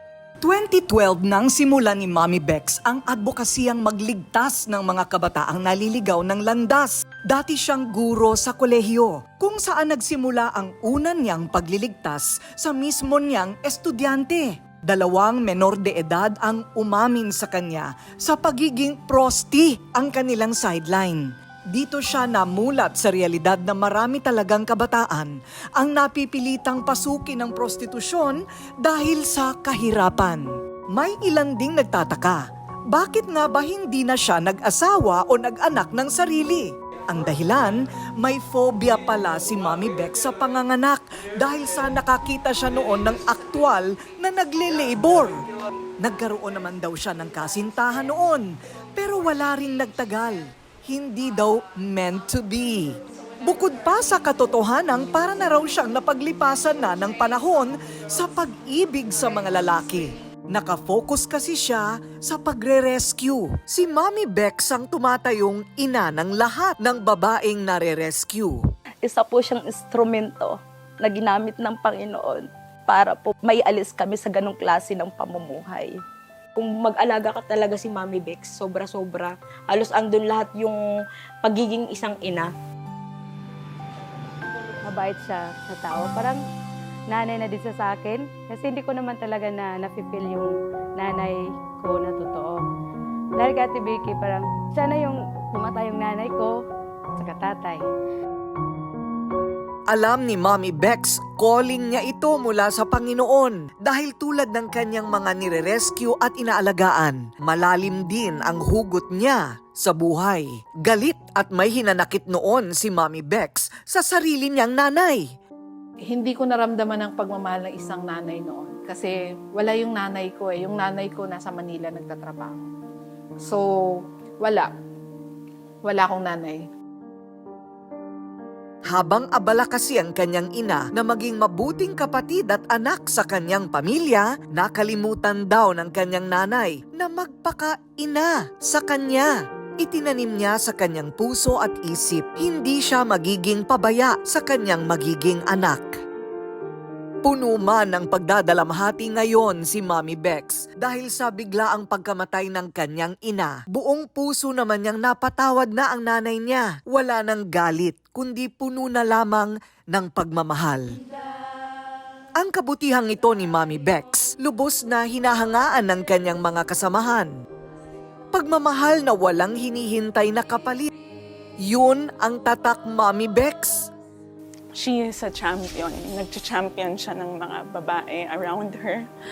2012 nang simulan ni Mommy Bex ang advokasiyang magligtas ng mga kabataang naliligaw ng landas. Dati siyang guro sa kolehiyo, kung saan nagsimula ang unan niyang pagliligtas sa mismo niyang estudyante. Dalawang menor de edad ang umamin sa kanya sa pagiging prosti ang kanilang sideline. Dito siya namulat sa realidad na marami talagang kabataan ang napipilitang pasukin ng prostitusyon dahil sa kahirapan. May ilan ding nagtataka. Bakit nga ba hindi na siya nag-asawa o nag-anak ng sarili? Ang dahilan, may phobia pala si Mommy Beck sa panganganak dahil sa nakakita siya noon ng aktwal na nagle-labor. Nagkaroon naman daw siya ng kasintahan noon, pero wala ring nagtagal. Hindi daw meant to be. Bukod pa sa katotohanan, para na raw siyang napaglipasan na ng panahon sa pag-ibig sa mga lalaki. Nakafocus kasi siya sa pagre-rescue. Si Mommy Bex ang tumatayong ina ng lahat ng babaeng nare-rescue. Isa po siyang instrumento na ginamit ng Panginoon para po may alis kami sa ganong klase ng pamumuhay. Kung mag-alaga ka talaga si Mami Bex, sobra-sobra. Halos andun lahat yung pagiging isang ina. Mabait siya sa tao. Parang nanay na din sa akin. Kasi hindi ko naman talaga na napipil yung nanay ko na totoo. Dahil kay Ate Vicky, parang siya na yung pumatay yung nanay ko, saka tatay. Alam ni Mommy Bex, calling niya ito mula sa Panginoon dahil tulad ng kanyang mga nire-rescue at inaalagaan, malalim din ang hugot niya sa buhay. Galit at may hinanakit noon si Mommy Bex sa sarili niyang nanay. Hindi ko naramdaman ang pagmamahal ng isang nanay noon. Kasi wala yung nanay ko eh. Yung nanay ko nasa Manila nagtatrabaho. So, wala. Wala akong nanay. Habang abala kasi ang kanyang ina na maging mabuting kapatid at anak sa kanyang pamilya, nakalimutan daw ng kanyang nanay na magpaka-ina sa kanya. Itinanim niya sa kanyang puso at isip, hindi siya magiging pabaya sa kanyang magiging anak. Puno man ng pagdadalamhati ngayon si Mommy Bex dahil sa biglaang pagkamatay ng kanyang ina. Buong puso naman niyang napatawad na ang nanay niya. Wala nang galit, kundi puno na lamang ng pagmamahal. Ang kabutihang ito ni Mommy Bex, lubos na hinahangaan ng kanyang mga kasamahan. Pagmamahal na walang hinihintay na kapalit. Yun ang tatak Mommy Bex. She is a champion. Nag-champion siya ng mga babae around her.